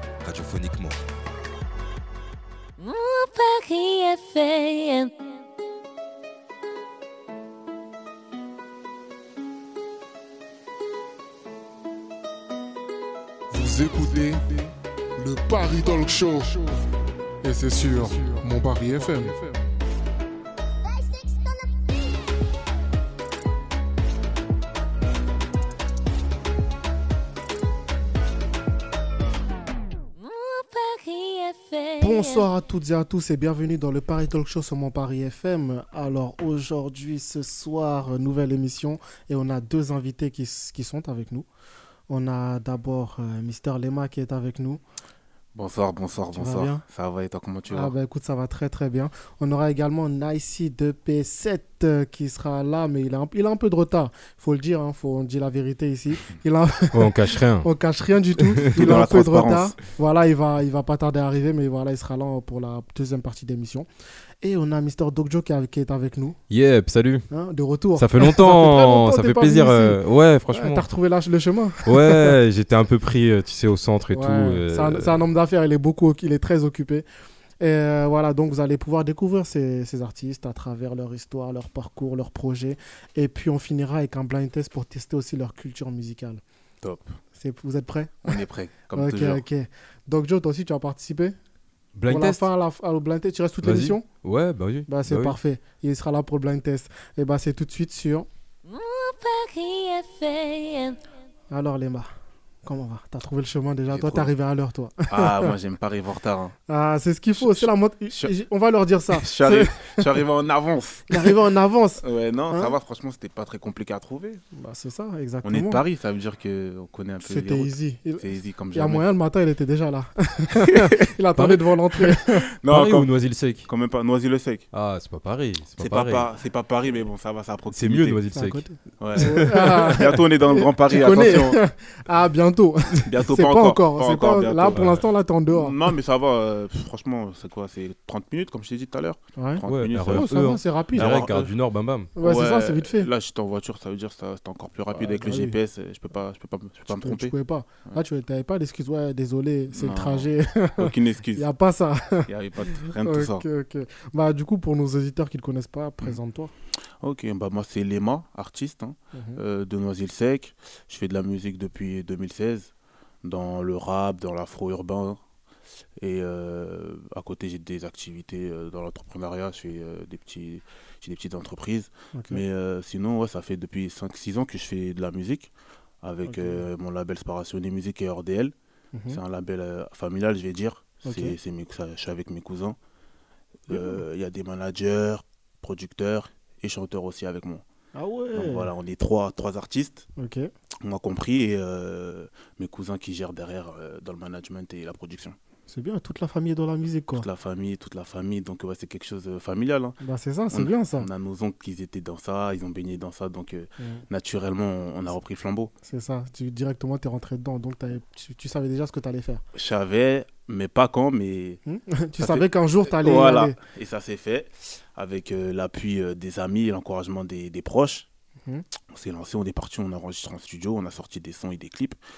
Radiophoniquement. Mon Paris FM. Vous écoutez le Paris Talk Show. Et c'est sur mon Paris FM. Mon Paris FM. Bonsoir à toutes et à tous et bienvenue dans le Paris Talk Show sur mon Paris FM. Alors aujourd'hui, ce soir, euh, nouvelle émission et on a deux invités qui, s- qui sont avec nous. On a d'abord euh, Mister Lema qui est avec nous. Bonsoir, bonsoir, Tu vas bonsoir. bien ça va et toi, comment tu vas Ah bah écoute, ça va très très bien. On aura également Nicey de P7 euh, qui sera là, mais il a un, il a un peu de retard. Faut le dire, hein, faut, on dit la vérité ici. Il a, Ouais, on cache rien. on cache rien du tout. Il Dans a la un peu de retard. transparence. Voilà, il va, il va pas tarder à arriver, mais voilà, il sera là pour la deuxième partie d'émission. Et on a Mister Dogjo qui est avec- qui est avec nous. Yeah, puis salut. Hein, de retour. Ça fait très longtemps, longtemps ça que fait t'es pas plaisir. venu euh, ouais, Ouais, franchement. T'as retrouvé là, le chemin. Ouais, j'étais un peu pris, euh, tu sais, au centre et Ouais, tout. euh, C'est un, c'est un homme d'affaires, il est beaucoup, il est très occupé. Et euh, voilà, donc vous allez pouvoir découvrir ces, ces artistes à travers leur histoire, leur parcours, leurs projets. Et puis on finira avec un blind test pour tester aussi leur culture musicale. Top. C'est- Vous êtes prêts On est prêt, comme Ok, toujours. ok. Donc Joe, toi aussi, tu as participé Blind Pour la test fin, à la fin, au blind test, tu restes toute Vas-y. l'émission Ouais, bah oui. Bah c'est oui. parfait. Il sera là pour le blind test. Et bah c'est tout de suite sur... Paris FM. Alors Lema, comment on va T'as trouvé le chemin déjà J'ai Toi, t'es trouvé. arrivé à l'heure, toi. Ah, moi, j'aime pas arriver en retard. hein. Ah, c'est ce qu'il faut, c'est la mode. je- On va leur dire ça. Je suis arrivé, je suis arrivé en avance. C'est- L'arrivée en avance. Ouais, non, Hein ça va, franchement, c'était pas très compliqué à trouver. Bah, c'est ça, On exactement. est de Paris, ça veut dire qu'on connaît un peu les C'était routes. easy. Il... C'est easy comme il y a jamais. moyen, le matin, il était déjà là. il attendait devant l'entrée. Non, Paris ou quand, Noisy-le-Sec quand même pas. Noisy-le-Sec. Ah, c'est pas Paris. C'est pas, C'est pas Paris. par- c'est pas Paris, mais bon, ça va, ça approche. C'est mieux C'est à Noisy-le-Sec. côté. Ouais. Ah, Bientôt, on est dans le Grand Paris, Tu connais. attention. ah, bientôt. Bientôt, C'est pas, encore. Pas c'est encore, pas- bientôt. Là, pour Ouais. l'instant, là, t'es en dehors. Non, mais ça va. euh, pff, franchement, c'est quoi C'est 30 minutes, comme je t'ai dit tout à l'heure. Ouais. 30 Ouais, minutes. la ça va. Oh, ça eux, va, hein. c'est rapide. Ah, Direct, ouais. Gare du Nord, bam bam. Ouais, c'est ça, Ouais, c'est vite fait. Là, j'étais en voiture, ça veut dire que ça- c'était encore plus rapide Ouais, avec bah le oui. GPS. euh, Je peux pas, je peux pas, me- je peux pas me Tu peux- Tu tromper. pouvais pas. Là, tu n'avais pas d'excuse. Ouais, désolé, c'est le Non. trajet. Aucune Il excuse. n'y a pas ça. Il n'y avait pas de- rien de tout ça. Ok, ok. Bah, du coup, pour nos auditeurs qui ne connaissent pas, présente-toi. Ok, bah moi c'est Lema, artiste hein, Mhm. euh, de Noisy-le-Sec. Je fais de la musique depuis 2016, dans le rap, dans l'afro-urbain. Et euh, à côté, j'ai des activités euh, dans l'entrepreneuriat. Je fais euh, des petits, j'ai des petites entreprises. Ok. Mais euh, sinon, ouais, ça fait depuis 5-6 ans que je fais de la musique avec Ok. euh, mon label Sparation des Musiques et RDL. Mhm. C'est un label euh, familial, je vais dire. Ok. Mmh. C'est- c'est mes- ça- je suis avec mes cousins. Euh, Il y a des managers, producteurs et chanteurs aussi avec moi. Ah ouais. Donc voilà, on est trois, trois artistes, Ok. moi compris, et euh, mes cousins qui gèrent derrière euh, dans le management et la production. C'est bien, toute la famille est dans la musique, quoi. Toute la famille, toute la famille, donc ouais, c'est quelque chose de familial. hein. Bah, c'est ça, c'est On- bien ça. On a nos oncles qui étaient dans ça, ils ont baigné dans ça, donc euh, Ouais. naturellement, on- on a repris le flambeau. C'est ça, tu, directement t'es rentré dedans, donc t'avais- tu, tu savais déjà ce que t'allais faire. Je savais, mais pas quand, mais Hmm tu Ça savais qu'un jour t'allais. y voilà. aller. Et ça s'est fait avec euh, l'appui euh, des amis et l'encouragement des, des proches. Mhm. On s'est lancé, on est parti, on a enregistré en studio, on a sorti des sons et des clips.